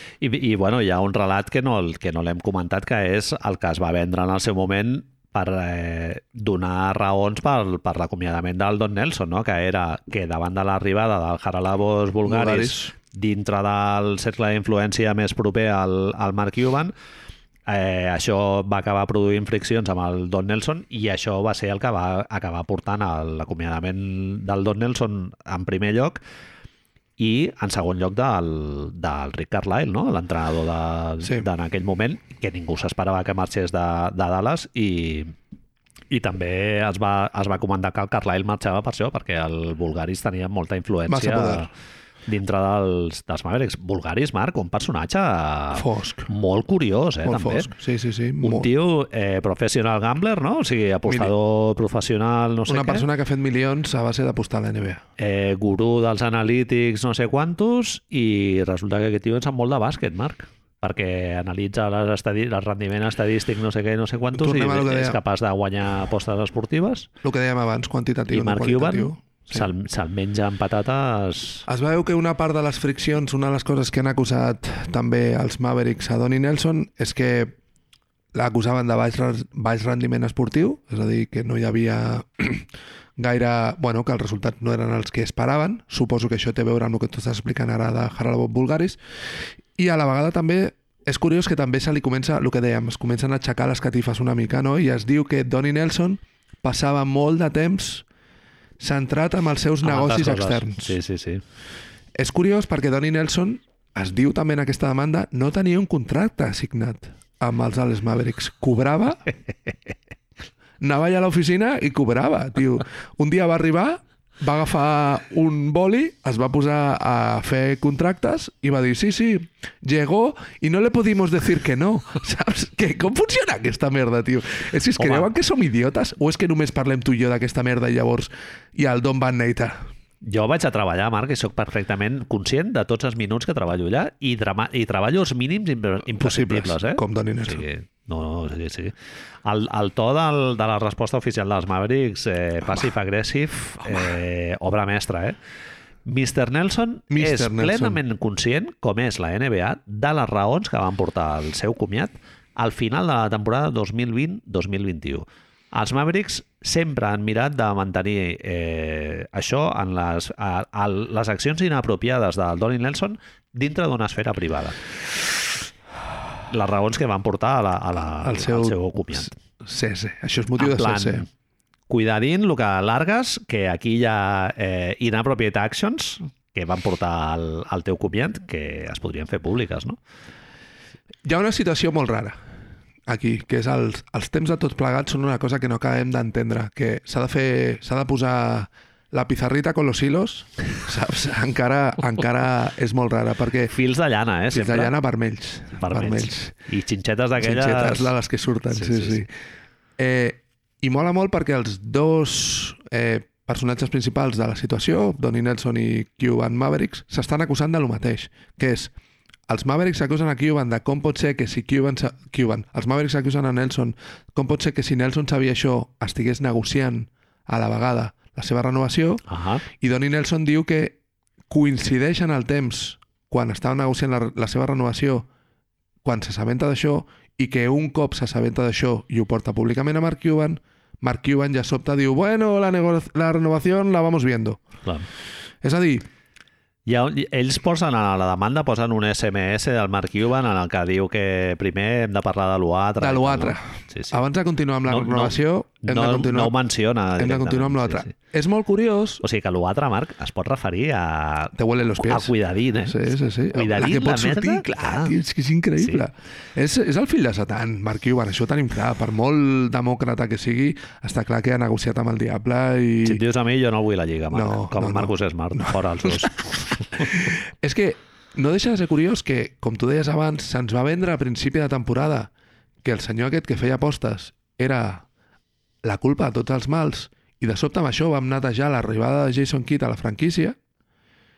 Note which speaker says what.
Speaker 1: I, I, bueno, hi ha un relat que no, el- que no l'hem comentat, que és el que es va vendre en el seu moment per eh, donar raons per, per l'acomiadament del Don Nelson, no? que era que davant de l'arribada del Haralabos Bulgaris,
Speaker 2: Bulgaris.
Speaker 1: dintre del cercle d'influència més proper al, al Mark Cuban, eh, això va acabar produint friccions amb el Don Nelson i això va ser el que va acabar portant a l'acomiadament del Don Nelson en primer lloc i en segon lloc del, del Rick Carlisle, no? l'entrenador de,
Speaker 2: Sí.
Speaker 1: sí. en aquell moment, que ningú s'esperava que marxés de, de Dallas i, i també es va, es va comentar que el Carlisle marxava per això, perquè el Bulgaris tenia molta
Speaker 2: Massa poder.
Speaker 1: influència dintre dels, dels Mavericks. Bulgaris, Marc, un personatge
Speaker 2: Fosc.
Speaker 1: molt curiós, eh,
Speaker 2: molt
Speaker 1: també.
Speaker 2: fosc. Sí, sí, sí.
Speaker 1: Un
Speaker 2: molt.
Speaker 1: tio eh, professional gambler, no? O sigui, apostador professional, no sé
Speaker 2: Una
Speaker 1: què.
Speaker 2: persona que ha fet milions a base d'apostar a la NBA.
Speaker 1: eh, gurú dels analítics no sé quantos i resulta que aquest tio en sap molt de bàsquet, Marc perquè analitza les estadi el rendiment estadístic no sé què, no sé quantos i
Speaker 2: Tornem a lo que
Speaker 1: és
Speaker 2: deia.
Speaker 1: capaç de guanyar apostes esportives
Speaker 2: El que dèiem abans, quantitatiu,
Speaker 1: i Mark
Speaker 2: no
Speaker 1: Cuban
Speaker 2: qualitatiu. Sí.
Speaker 1: se'l se menja amb patates
Speaker 2: Es veu que una part de les friccions, una de les coses que han acusat també els Mavericks a Donnie Nelson és que l'acusaven de baix, res- baix rendiment esportiu, és a dir, que no hi havia gaire... Bueno, que els resultats no eren els que esperaven. Suposo que això té a veure amb el que tu estàs explicant ara de Harald Bulgaris. I a la vegada també és curiós que també se li comença, el que dèiem, es comencen a aixecar les catifes una mica, no? I es diu que Donnie Nelson passava molt de temps centrat amb els seus
Speaker 1: amb
Speaker 2: negocis
Speaker 1: altres coses.
Speaker 2: externs.
Speaker 1: sí, sí, sí.
Speaker 2: És curiós perquè Donnie Nelson, es diu també en aquesta demanda, no tenia un contracte assignat amb els Dallas Mavericks. Cobrava, anava allà a l'oficina i cobrava, tio. Un dia va arribar, va agafar un boli, es va posar a fer contractes i va dir, sí, sí, llegó i no le pudimos decir que no. Saps? Que, com funciona aquesta merda, tio? És que es
Speaker 1: Home.
Speaker 2: creuen que som idiotes o és que només parlem tu i jo d'aquesta merda i llavors i el Don Van Neita?
Speaker 1: Jo vaig a treballar, Marc, i sóc perfectament conscient de tots els minuts que treballo allà i, drama i treballo els mínims imp- imprescindibles. Eh?
Speaker 2: com Donnie Nelson.
Speaker 1: O sigui, no, no, sí, sí. El, el to del, de la resposta oficial dels Mavericks, eh, passive-agressive, eh, obra mestra, eh? Mr. Nelson
Speaker 2: Mr.
Speaker 1: és
Speaker 2: Nelson.
Speaker 1: plenament conscient, com és la NBA, de les raons que van portar el seu comiat al final de la temporada 2020-2021. Els Mavericks sempre han mirat de mantenir eh, això en les, a, a les accions inapropiades del Donnie Nelson dintre d'una esfera privada. Les raons que van portar a la, a la,
Speaker 2: Al
Speaker 1: al seu, al seu comiat.
Speaker 2: CC. Això és motiu
Speaker 1: En
Speaker 2: de CC.
Speaker 1: Cuidadín, el que largues, que aquí hi ha eh, inappropriate actions que van portar al, al teu comiat que es podrien fer públiques, no?
Speaker 2: Hi ha una situació molt rara aquí, que és els, els temps de tot plegat són una cosa que no acabem d'entendre, que s'ha de fer, s'ha de posar la pizarrita con los hilos, saps? Encara, encara és molt rara, perquè
Speaker 1: Fils de llana, eh?
Speaker 2: fins
Speaker 1: sempre.
Speaker 2: de llana vermells.
Speaker 1: Vermells.
Speaker 2: vermells.
Speaker 1: I xinxetes d'aquelles...
Speaker 2: Xinxetes de les que surten, sí, sí. sí. Eh, I mola molt perquè els dos eh, personatges principals de la situació, Donnie Nelson i Cuban Mavericks, s'estan acusant de lo mateix, que és els Mavericks acusen a Cuban de com pot ser que si Cuban... sa- Cuban els Mavericks acusen a Nelson com pot ser que si Nelson sabia això estigués negociant a la vegada la seva renovació
Speaker 1: Ahà.
Speaker 2: i Donnie Nelson diu que coincideix en el temps quan estava negociant la, la seva renovació quan s'assabenta d'això i que un cop s'assabenta d'això i ho porta públicament a Mark Cuban Mark Cuban ja sobta diu bueno, la, nego- la renovació la vamos viendo
Speaker 1: Clar.
Speaker 2: és a dir,
Speaker 1: Hi ha, ells posen a la demanda posen un SMS del Mark Cuban en el que diu que primer hem de parlar de l'altre.
Speaker 2: De l'altre.
Speaker 1: Sí, sí.
Speaker 2: abans de continuar amb la
Speaker 1: No,
Speaker 2: no,
Speaker 1: no,
Speaker 2: renovació hem
Speaker 1: no,
Speaker 2: de continuar,
Speaker 1: no ho menciona.
Speaker 2: hem de
Speaker 1: directament.
Speaker 2: continuar amb l'altre
Speaker 1: Sí, sí.
Speaker 2: és molt curiós
Speaker 1: O sigui que l'altre, Marc, es pot referir a...
Speaker 2: te huelen los pies
Speaker 1: A cuidadín, eh?
Speaker 2: Sí, sí, sí.
Speaker 1: Cuidadín,
Speaker 2: la que pot
Speaker 1: la
Speaker 2: sortir,
Speaker 1: merda.
Speaker 2: clar,
Speaker 1: Ah.
Speaker 2: tio, és que és increïble. Sí. És, és el fill de Satan, Mark Cuban, això ho tenim clar. Per molt demòcrata que sigui, està clar que ha negociat amb el diable i...
Speaker 1: Si et dius a mi, jo no vull la lliga, Marc.
Speaker 2: No,
Speaker 1: Com
Speaker 2: no, no.
Speaker 1: Marcus Smart, fora els dos.
Speaker 2: És que no deixa de ser curiós que, com tu deies abans, se'ns va vendre a principi de temporada que el senyor aquest que feia apostes era la culpa de tots els mals i de sobte amb això vam netejar l'arribada de Jason Kidd a la franquícia